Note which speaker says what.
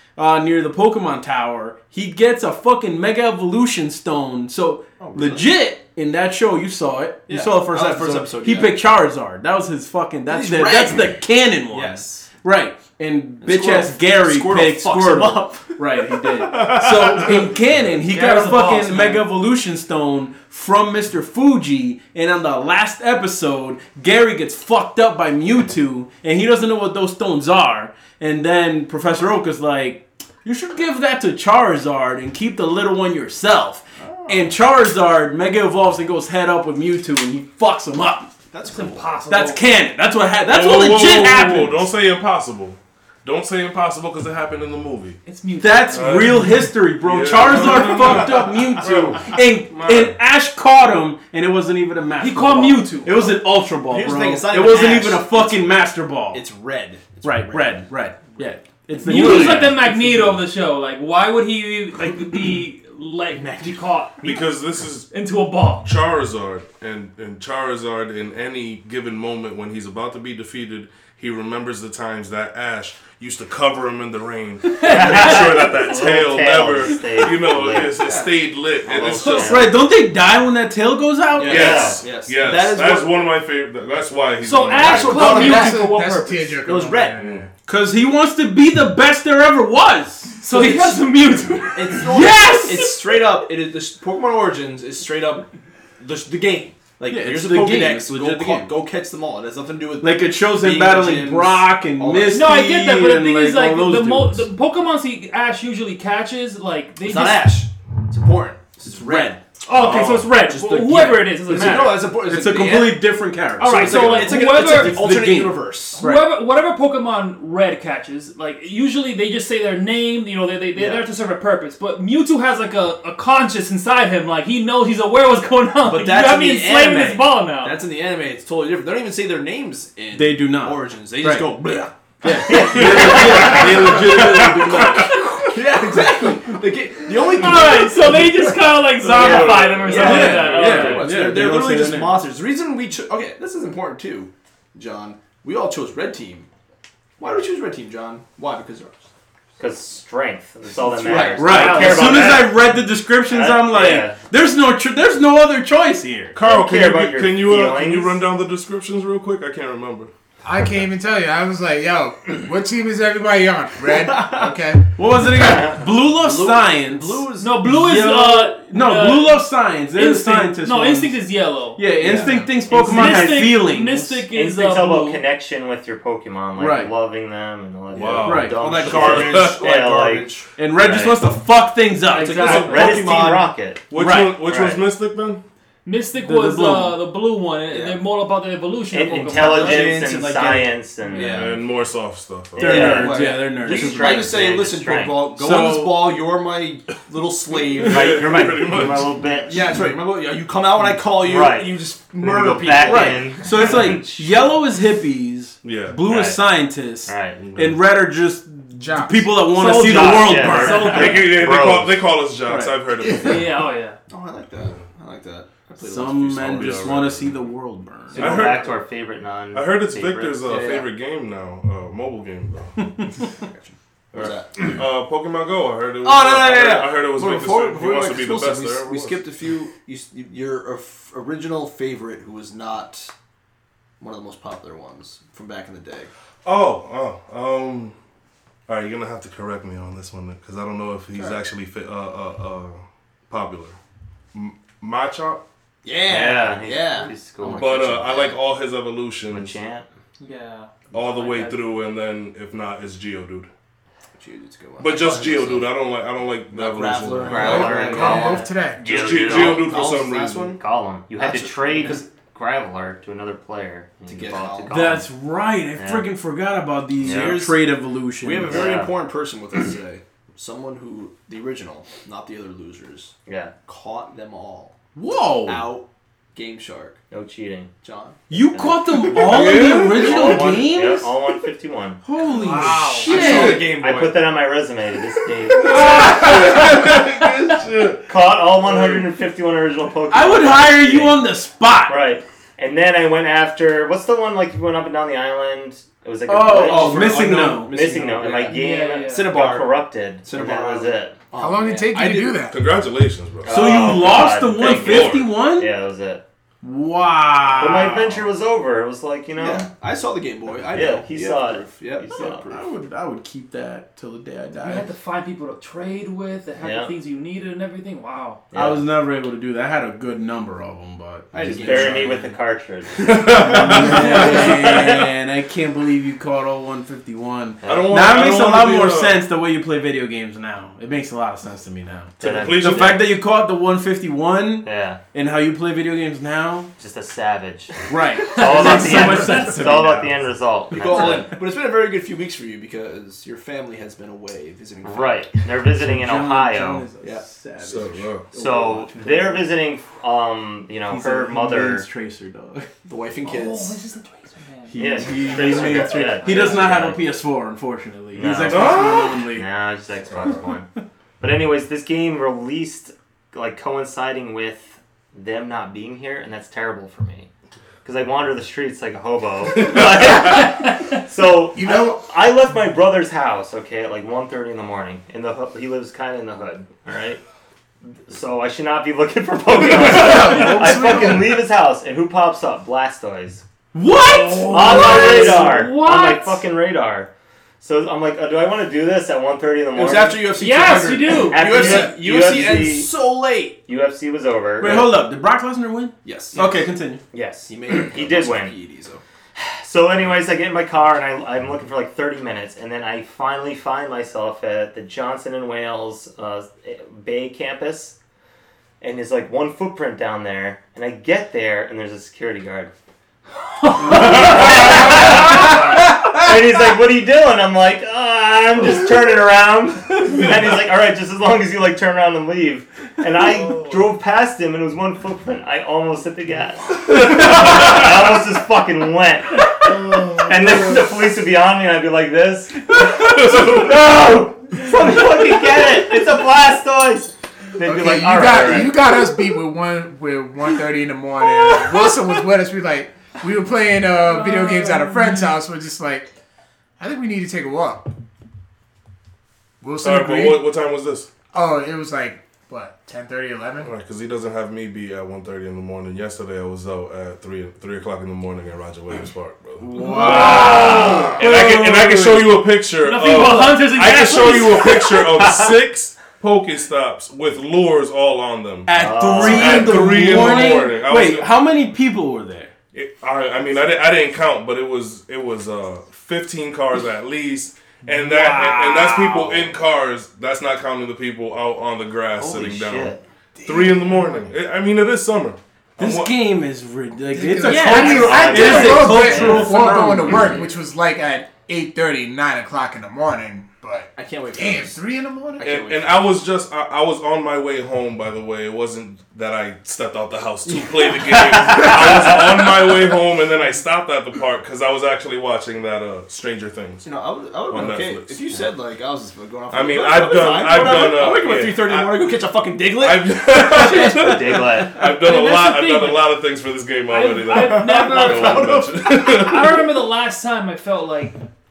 Speaker 1: uh, near the Pokemon Tower, he gets a fucking Mega Evolution Stone. So legit in that show, you saw it. You
Speaker 2: Oh, Yeah.
Speaker 1: saw the first
Speaker 2: I was
Speaker 1: episode.
Speaker 2: the first episode,
Speaker 1: he
Speaker 2: yeah.
Speaker 1: picked Charizard. That was his fucking. That's
Speaker 2: He's
Speaker 1: the
Speaker 2: red.
Speaker 1: that's the canon one.
Speaker 2: Yes.
Speaker 1: Right. And bitch
Speaker 2: Squirtle-
Speaker 1: ass Gary
Speaker 2: Squirtle
Speaker 1: picked
Speaker 2: fucks
Speaker 1: Squirtle.
Speaker 2: him up.
Speaker 1: Right, he did. So in canon, he
Speaker 3: Gary's
Speaker 1: got a
Speaker 3: the boss, man.
Speaker 1: fucking Mega Evolution Stone from Mr. Fuji, and on the last episode, Gary gets fucked up by Mewtwo, and he doesn't know what those stones are. And then Professor Oak is like, "You should give that to Charizard and keep the little one yourself."
Speaker 4: Oh.
Speaker 1: And Charizard Mega evolves and goes head up with Mewtwo, and he fucks him up.
Speaker 2: That's cool.
Speaker 3: Possible.
Speaker 1: That's canon. That's what happened. That's
Speaker 4: Oh. Whoa,
Speaker 1: what
Speaker 4: whoa, whoa,
Speaker 1: legit
Speaker 4: whoa, whoa, whoa.
Speaker 1: happened.
Speaker 4: Don't say impossible. Don't say impossible because it happened in the movie.
Speaker 3: It's mute.
Speaker 1: That's
Speaker 4: Uh,
Speaker 1: real history, bro.
Speaker 4: yeah.
Speaker 1: Charizard fucked up Mewtwo, and and Ash caught him, and it wasn't even a master.
Speaker 3: He called
Speaker 1: ball.
Speaker 3: Mewtwo.
Speaker 1: It was an Ultra Ball,
Speaker 2: Here's the
Speaker 1: bro.
Speaker 2: thing, it's not
Speaker 1: it
Speaker 2: even
Speaker 1: wasn't
Speaker 2: Ash.
Speaker 1: even a fucking Master Ball.
Speaker 2: It's red. It's
Speaker 1: right, red, red, yeah. It's the
Speaker 3: He was like the
Speaker 1: Mewtwo.
Speaker 3: Magneto of the show. Like, why would he like be like be caught
Speaker 4: Because this is
Speaker 3: into a ball?
Speaker 4: Charizard, and, and Charizard, in any given moment when he's about to be defeated, he remembers the times that Ash used to cover him in the rain, and make sure that that tail
Speaker 5: Little tail
Speaker 4: never,
Speaker 5: stayed
Speaker 4: you know,
Speaker 5: lit.
Speaker 4: it's, it stayed lit. And it's
Speaker 1: Oh,
Speaker 5: Hello,
Speaker 4: just,
Speaker 5: sir.
Speaker 1: Right? Don't they die when that tail goes out?
Speaker 2: Yeah.
Speaker 4: yes,
Speaker 2: Yes,
Speaker 4: yes,
Speaker 2: yes.
Speaker 4: That
Speaker 2: That
Speaker 4: is,
Speaker 2: is what-
Speaker 4: one of my favorite. That's why he's
Speaker 3: So
Speaker 4: on
Speaker 3: Ash
Speaker 4: my-
Speaker 3: called
Speaker 6: Well, Oh, that's
Speaker 3: Mewtwo
Speaker 6: a,
Speaker 3: for what
Speaker 6: that's a
Speaker 3: purpose?
Speaker 6: tearjerker.
Speaker 2: It was
Speaker 6: moment.
Speaker 2: red.
Speaker 1: Cause he wants to be the best there ever was.
Speaker 3: So he has a Mewtwo.
Speaker 2: It's
Speaker 1: Yes!
Speaker 2: It's straight up. It is this Pokemon Origins is straight up the, the game. Like
Speaker 1: Yeah,
Speaker 2: here's
Speaker 1: it's
Speaker 2: the
Speaker 1: the game.
Speaker 2: Pokedex.
Speaker 1: It's legit
Speaker 2: Go,
Speaker 1: the
Speaker 2: ca-
Speaker 1: game.
Speaker 2: go catch them all. It has nothing to do with
Speaker 1: Like it shows him
Speaker 2: Being the
Speaker 1: battling
Speaker 2: gyms,
Speaker 1: Brock and
Speaker 2: all that.
Speaker 1: Misty.
Speaker 3: No, I get that, but the
Speaker 1: and,
Speaker 3: thing is, like,
Speaker 1: all
Speaker 3: the,
Speaker 1: those
Speaker 3: mo-
Speaker 1: dudes.
Speaker 3: the Pokemon's he Ash usually catches, like they
Speaker 2: It's
Speaker 3: just
Speaker 2: not Ash. It's important. It's red.
Speaker 3: Oh, okay, so it's red.
Speaker 2: Just
Speaker 3: Wh-
Speaker 2: the
Speaker 3: whoever
Speaker 2: gimmick.
Speaker 3: it is, it doesn't
Speaker 2: It's a,
Speaker 3: matter.
Speaker 2: no, it's important.
Speaker 1: it's a complete different character.
Speaker 3: All
Speaker 1: So
Speaker 3: right,
Speaker 1: it's like
Speaker 3: so,
Speaker 1: a-
Speaker 3: like,
Speaker 2: it's like a,
Speaker 3: whoever-
Speaker 2: it's like
Speaker 1: it's
Speaker 2: an
Speaker 1: the
Speaker 2: alternate
Speaker 1: game.
Speaker 2: universe.
Speaker 1: Right.
Speaker 3: Whoever, whatever Pokemon Red catches, like usually they just say their name. You know, they they they are
Speaker 2: Yeah.
Speaker 3: there to serve a purpose. But Mewtwo has like a, a conscience inside him. Like he knows he's aware what's going on.
Speaker 2: But
Speaker 3: Like,
Speaker 2: that's
Speaker 3: you have
Speaker 2: in
Speaker 3: me
Speaker 2: the
Speaker 3: enslaving
Speaker 2: anime.
Speaker 3: this ball now.
Speaker 2: That's in the anime. It's totally different. They don't even say their names in.
Speaker 1: They do not.
Speaker 2: Origins. They just
Speaker 1: Right.
Speaker 2: go. Bleh.
Speaker 1: They legitimately do not.
Speaker 2: Yeah, exactly. The, ga- the only.
Speaker 3: all right, so they just kind of like zombified him or something like that.
Speaker 1: yeah,
Speaker 3: Okay.
Speaker 2: They're,
Speaker 1: yeah,
Speaker 2: they're
Speaker 1: they don't say
Speaker 2: literally
Speaker 1: their
Speaker 2: just
Speaker 1: name.
Speaker 2: monsters. The reason we cho- okay, this is important too, John. We all chose red team. Why do we choose red team, John? Why? Because they're ours.
Speaker 5: Because strength. That's all that
Speaker 2: Right,
Speaker 5: matters. I don't
Speaker 1: Right.
Speaker 5: care
Speaker 1: As
Speaker 5: about
Speaker 1: soon as
Speaker 5: that.
Speaker 1: I read the descriptions,
Speaker 5: I-
Speaker 1: I'm like,
Speaker 5: yeah.
Speaker 1: there's no, tr- there's no other choice here.
Speaker 4: Carl,
Speaker 5: care
Speaker 4: can
Speaker 5: about
Speaker 4: you,
Speaker 5: your
Speaker 4: can, you, uh, can
Speaker 5: feelings.
Speaker 4: you run down the descriptions real quick? I can't remember.
Speaker 6: I can't even tell you. I was like, yo, what team is everybody on? Red? Okay.
Speaker 1: What was it again? Blue love science.
Speaker 2: Blue is
Speaker 3: No, blue is
Speaker 1: Yellow-
Speaker 3: uh
Speaker 1: no,
Speaker 3: uh,
Speaker 1: blue love science. They're the
Speaker 3: instinct.
Speaker 1: scientists.
Speaker 3: No,
Speaker 1: ones.
Speaker 3: instinct is yellow.
Speaker 1: Yeah, instinct thinks Pokemon have
Speaker 3: Mystic-
Speaker 1: feelings.
Speaker 3: Mystic is
Speaker 5: Instinct's
Speaker 3: uh,
Speaker 5: all about
Speaker 3: blue.
Speaker 5: connection with your Pokemon, like
Speaker 1: Right.
Speaker 5: loving them and all that.
Speaker 4: Wow.
Speaker 1: Right.
Speaker 5: Dumb
Speaker 2: all that
Speaker 5: shit.
Speaker 2: garbage. all that
Speaker 5: Yeah, like-
Speaker 2: garbage.
Speaker 1: And Red just
Speaker 5: Right.
Speaker 1: wants to fuck things up.
Speaker 3: Exactly.
Speaker 1: It's like,
Speaker 5: Red is Team
Speaker 2: Pokemon-
Speaker 5: Rocket.
Speaker 4: Which
Speaker 1: Right,
Speaker 4: one? Which
Speaker 5: right.
Speaker 4: one's Mystic then?
Speaker 3: Mystic
Speaker 1: The- the
Speaker 3: was
Speaker 1: blue
Speaker 3: uh,
Speaker 1: one.
Speaker 3: the blue one. and They're more about the evolution.
Speaker 5: And
Speaker 3: of Pokemon.
Speaker 2: Intelligence
Speaker 5: intelligence and,
Speaker 2: and, like,
Speaker 5: science and uh,
Speaker 2: Yeah.
Speaker 4: And more soft stuff.
Speaker 1: they're
Speaker 5: Yeah.
Speaker 1: nerds. Yeah, they're nerds.
Speaker 5: Just
Speaker 2: Just, I
Speaker 5: strength,
Speaker 2: just say,
Speaker 5: man,
Speaker 2: listen,
Speaker 5: just strength.
Speaker 2: Ball, go
Speaker 1: So-
Speaker 2: on this ball. You're my little slave.
Speaker 5: Right, you're my,
Speaker 4: Pretty
Speaker 5: you're my
Speaker 4: much.
Speaker 5: little bitch.
Speaker 2: Yeah, that's right. Remember, yeah, you come out when I call you.
Speaker 5: Right.
Speaker 2: You just
Speaker 5: We're gonna
Speaker 2: murder
Speaker 5: go
Speaker 2: people.
Speaker 5: back
Speaker 1: Right.
Speaker 5: in.
Speaker 1: So it's like yellow is hippies,
Speaker 4: Yeah.
Speaker 1: blue
Speaker 5: Right.
Speaker 1: is scientists,
Speaker 5: Right.
Speaker 1: and red are just
Speaker 6: Jocks.
Speaker 1: people that want to
Speaker 3: Soldiers.
Speaker 1: see the
Speaker 3: Jocks,
Speaker 1: world
Speaker 5: yeah.
Speaker 1: burn.
Speaker 5: Soldiers.
Speaker 4: They, they, they,
Speaker 5: Bro.
Speaker 4: call, they call us jocks.
Speaker 1: Right.
Speaker 4: I've heard of it. before.
Speaker 3: Yeah, oh yeah.
Speaker 2: Oh, I like that. I like that. I played a
Speaker 1: Some
Speaker 2: lot of
Speaker 1: men
Speaker 2: freestyle.
Speaker 1: just
Speaker 4: Yeah,
Speaker 1: want
Speaker 4: right.
Speaker 1: to see the world burn.
Speaker 5: So
Speaker 4: I
Speaker 5: go
Speaker 4: heard-
Speaker 5: back to our favorite non.
Speaker 4: I heard it's
Speaker 5: favorite.
Speaker 4: Victor's uh,
Speaker 2: Yeah, yeah.
Speaker 4: favorite game now, uh, mobile game though.
Speaker 2: What's that?
Speaker 4: Uh, Pokemon Go. I heard it. Was,
Speaker 2: Oh no no no!
Speaker 4: I heard,
Speaker 2: no.
Speaker 4: I heard it was
Speaker 2: Well,
Speaker 4: Victor's.
Speaker 2: before,
Speaker 4: favorite.
Speaker 2: before
Speaker 4: he
Speaker 2: we
Speaker 4: wants
Speaker 2: went
Speaker 4: to be the best
Speaker 2: exclusive,
Speaker 4: there ever
Speaker 2: we, we
Speaker 4: was.
Speaker 2: skipped a few. You, s- your of- original favorite, who was not one of the most popular ones from back in the day.
Speaker 4: Oh, oh, um. All right, you're gonna have to correct me on this one because I don't know if he's
Speaker 2: Sure.
Speaker 4: actually fit, uh, uh, uh, popular. M- Machop,
Speaker 2: Yeah,
Speaker 5: Yeah. he-
Speaker 2: yeah.
Speaker 5: He's cool.
Speaker 4: but uh, I like all his evolutions
Speaker 5: Machamp.
Speaker 3: Yeah.
Speaker 4: all the
Speaker 3: I
Speaker 4: way
Speaker 3: got-
Speaker 4: through, and then if not, it's Geodude.
Speaker 2: Dude, it's a good one.
Speaker 4: But just
Speaker 2: I like
Speaker 4: Geodude,
Speaker 2: this
Speaker 4: I don't like. I don't like the
Speaker 2: Not
Speaker 4: evolution.
Speaker 2: Graveler.
Speaker 5: Graveler.
Speaker 6: Call
Speaker 5: Golem.
Speaker 6: both today.
Speaker 4: Just Ge- Geodude for
Speaker 2: Golem's
Speaker 4: some
Speaker 2: the last
Speaker 4: reason.
Speaker 2: one?
Speaker 5: Golem. You had
Speaker 2: That's
Speaker 5: to
Speaker 2: a-
Speaker 5: trade Graveler to another player. and
Speaker 2: To
Speaker 5: you
Speaker 2: get
Speaker 5: bought
Speaker 2: Golem.
Speaker 5: the Golem.
Speaker 1: That's right. I
Speaker 5: Yeah.
Speaker 1: freaking forgot about these
Speaker 5: Yeah.
Speaker 1: uh, trade evolutions.
Speaker 2: We have a very
Speaker 5: Yeah.
Speaker 2: important person with us today. Someone who the original, not the other losers,
Speaker 5: yeah.
Speaker 2: caught them all
Speaker 1: Whoa!
Speaker 2: out. Game Shark,
Speaker 5: No cheating.
Speaker 2: John.
Speaker 1: You caught them all in
Speaker 4: Yeah.
Speaker 1: the original
Speaker 5: all one,
Speaker 1: games.
Speaker 5: Yeah, all 151.
Speaker 1: Holy
Speaker 3: Wow.
Speaker 1: shit!
Speaker 2: Game
Speaker 5: I put that on my resume to this day.
Speaker 4: Good shit.
Speaker 5: Caught all 151 original Pokemon.
Speaker 1: I would hire you on the spot.
Speaker 5: Right. And then I went after what's the one like you went up and down the island? It was like a
Speaker 1: Oh,
Speaker 5: glitch.
Speaker 1: oh, missing
Speaker 2: unknown.
Speaker 1: note.
Speaker 5: missing note, and my
Speaker 2: yeah.
Speaker 5: game
Speaker 3: Yeah, yeah.
Speaker 2: Cinnabar.
Speaker 5: got corrupted.
Speaker 2: Cinnabar
Speaker 5: and that
Speaker 6: How long did it take you
Speaker 2: I
Speaker 6: to do
Speaker 2: didn't-
Speaker 6: that?
Speaker 4: Congratulations, bro.
Speaker 1: So you
Speaker 5: Oh,
Speaker 1: lost
Speaker 5: God.
Speaker 1: the
Speaker 5: Thank
Speaker 1: 151?
Speaker 5: was it. Yeah, that was it.
Speaker 1: Wow.
Speaker 5: But my adventure was over. It was like you know.
Speaker 2: Yeah, I saw the Game Boy. I
Speaker 5: Yeah,
Speaker 2: know.
Speaker 5: he
Speaker 2: You
Speaker 5: saw
Speaker 2: have
Speaker 5: it.
Speaker 2: proof. Yeah,
Speaker 5: He
Speaker 2: you
Speaker 5: saw
Speaker 2: have
Speaker 5: it.
Speaker 2: proof.
Speaker 1: I would I would keep that till the day I
Speaker 3: You had
Speaker 1: die.
Speaker 3: to find people to trade with that had
Speaker 5: Yeah.
Speaker 3: the things you needed and everything. Wow.
Speaker 5: Yeah.
Speaker 1: I was never able to do that. I had a good number of them, but
Speaker 2: I just
Speaker 5: bury me with the cartridge.
Speaker 1: man, I can't believe you caught all 151.
Speaker 4: I don't want.
Speaker 1: Now
Speaker 4: I
Speaker 1: it makes a
Speaker 4: don't wanna
Speaker 1: lot
Speaker 4: be,
Speaker 1: more
Speaker 4: uh,
Speaker 1: sense the way you play video games now. It makes a lot of sense to me now.
Speaker 4: to
Speaker 5: But I-
Speaker 4: complete
Speaker 1: The
Speaker 4: it.
Speaker 1: fact that you caught the 151
Speaker 5: yeah,
Speaker 1: and how you play video games now,
Speaker 5: just a savage. It's
Speaker 1: right?
Speaker 5: all about
Speaker 1: makes
Speaker 5: the
Speaker 1: so
Speaker 5: end.
Speaker 1: much sense
Speaker 5: It's
Speaker 1: to
Speaker 5: all
Speaker 1: me
Speaker 5: about
Speaker 1: now.
Speaker 5: the end result.
Speaker 2: You go all
Speaker 5: That's
Speaker 2: in. But it's been a very good few weeks for you because your family has been away visiting.
Speaker 5: it. Right. They're visiting in
Speaker 1: John- John
Speaker 5: Ohio.
Speaker 1: is a
Speaker 2: Yeah.
Speaker 1: savage.
Speaker 4: So, uh,
Speaker 5: So they're visiting, um, you know,
Speaker 1: He's
Speaker 5: her
Speaker 1: a- he
Speaker 5: mother.
Speaker 1: means tracer dog.
Speaker 2: The wife and
Speaker 3: Oh, this
Speaker 2: kids.
Speaker 3: is the Tracer Man.
Speaker 5: Yeah,
Speaker 1: he, he,
Speaker 5: Tracer,
Speaker 1: means tra-
Speaker 5: yeah.
Speaker 1: he does not have a
Speaker 5: Yeah.
Speaker 1: PS4, unfortunately.
Speaker 5: No.
Speaker 1: He's Xbox
Speaker 4: Ah!
Speaker 1: One only.
Speaker 5: Nah, just Xbox One. But anyways, this game released like coinciding with them not being here, and that's terrible for me. Because I wander the streets like a hobo. so
Speaker 6: You know-
Speaker 5: I, I left my brother's house, okay, at like 1.30 in the morning. In the ho- he lives kind of in the hood, all right. So I should not be looking for Pokemon. I fucking leave his house, and who pops up? Blastoise
Speaker 1: What?
Speaker 5: on my radar. On my
Speaker 3: What?
Speaker 5: fucking radar. So I'm like, oh, do I want to do this at 1.30 in the morning?
Speaker 2: It was after UFC.
Speaker 3: Yes, you
Speaker 2: 200.
Speaker 3: do.
Speaker 5: After
Speaker 2: UFC,
Speaker 5: U-
Speaker 2: UFC,
Speaker 5: UFC
Speaker 2: ends so late.
Speaker 5: UFC was over.
Speaker 1: Wait, hold up. Did Brock Lesnar win?
Speaker 2: Yes.
Speaker 1: Okay, continue.
Speaker 5: Yes.
Speaker 2: He made.
Speaker 5: He did win.
Speaker 2: PEDs, though.
Speaker 5: So, anyways, I get in my car and I, I'm looking for like 30 minutes, and then I finally find myself at the Johnson and Wales uh, Bay campus, and there's like one footprint down there, and I get there, and there's a security guard. and he's like, "What are you doing?" I'm like, "Uh, "I'm just turning around." And he's like, "All right, just as long as you like turn around and leave." And I
Speaker 6: Oh.
Speaker 5: drove past him, and it was one footprint. I almost hit the gas. I almost just fucking went.
Speaker 6: Oh,
Speaker 5: And then the police would be on me, and I'd be like this. no! Somebody fucking get it! It's a Blastoise! They'd
Speaker 6: Okay,
Speaker 5: be like,
Speaker 6: you
Speaker 5: alright,
Speaker 6: got
Speaker 5: alright.
Speaker 6: you got us beat with one with one thirty in the morning. Wilson was with us. We like, we were playing uh, video games at a friend's house. We're just like, I think we need to take a walk. Wilson
Speaker 4: All right, but
Speaker 6: agreed.
Speaker 4: what, what time was this?
Speaker 6: oh, it was like what 10, 11?
Speaker 4: All right, because he doesn't have me be at 1.30 in the morning. Yesterday I was out at three three o'clock in the morning at Roger Williams Park, bro. And I can and I can show you a picture.
Speaker 3: Nothing but
Speaker 4: Of,
Speaker 3: hunters and
Speaker 4: I can
Speaker 3: gatherers.
Speaker 4: show you a picture of six Pokestops with lures all on them.
Speaker 1: At three,
Speaker 4: Uh, At
Speaker 1: in, the
Speaker 4: three in the
Speaker 1: morning?
Speaker 4: morning. I was-
Speaker 1: Wait, how many people were there?
Speaker 4: It, I, I mean, I, didn't, I didn't count, but it was it was uh, 15 cars at least, and that and, and that's people in cars. That's not counting the people out on the grass
Speaker 1: Holy
Speaker 4: sitting down.
Speaker 1: shit.
Speaker 4: Three in the morning. It- I mean, it is summer.
Speaker 1: This
Speaker 4: What-
Speaker 1: game is ridiculous. It's a
Speaker 6: Yeah, I mean,
Speaker 1: cultural-
Speaker 6: I
Speaker 1: it
Speaker 6: did
Speaker 1: is
Speaker 6: a
Speaker 1: a
Speaker 6: road trip
Speaker 1: cultural
Speaker 6: before going to
Speaker 1: phenomenon.
Speaker 6: work, which was like at 8.30, 9 o'clock in the morning. But
Speaker 2: I can't wait. For
Speaker 6: damn,
Speaker 2: this.
Speaker 6: three in the morning.
Speaker 2: can't
Speaker 4: And,
Speaker 2: wait.
Speaker 4: and I was just I, I was on my way home. By the way, it wasn't that I stepped out the house to play the game. I was on my way home, and then I stopped at the park because I was actually watching that uh, Stranger Things.
Speaker 2: You know, I would, I would have
Speaker 4: On
Speaker 2: been okay
Speaker 4: Netflix.
Speaker 2: if you said like I was just going off.
Speaker 4: I mean,
Speaker 2: I'd
Speaker 4: I've
Speaker 2: be
Speaker 4: done-
Speaker 2: fine.
Speaker 4: I've
Speaker 2: Whatever.
Speaker 4: done, uh,
Speaker 2: I wake up
Speaker 4: yeah,
Speaker 2: at three thirty in the
Speaker 4: I-
Speaker 2: morning, go catch a fucking diglet.
Speaker 4: I've,
Speaker 5: Dig glad.
Speaker 4: I've done
Speaker 3: I mean,
Speaker 4: a
Speaker 3: that's
Speaker 4: lot.
Speaker 3: the
Speaker 4: I've
Speaker 3: thing.
Speaker 4: done a lot of things for this game already.
Speaker 3: I've,
Speaker 4: though.
Speaker 3: I've
Speaker 4: I
Speaker 3: never.
Speaker 4: don't wanna mention.
Speaker 3: I remember the last time I felt like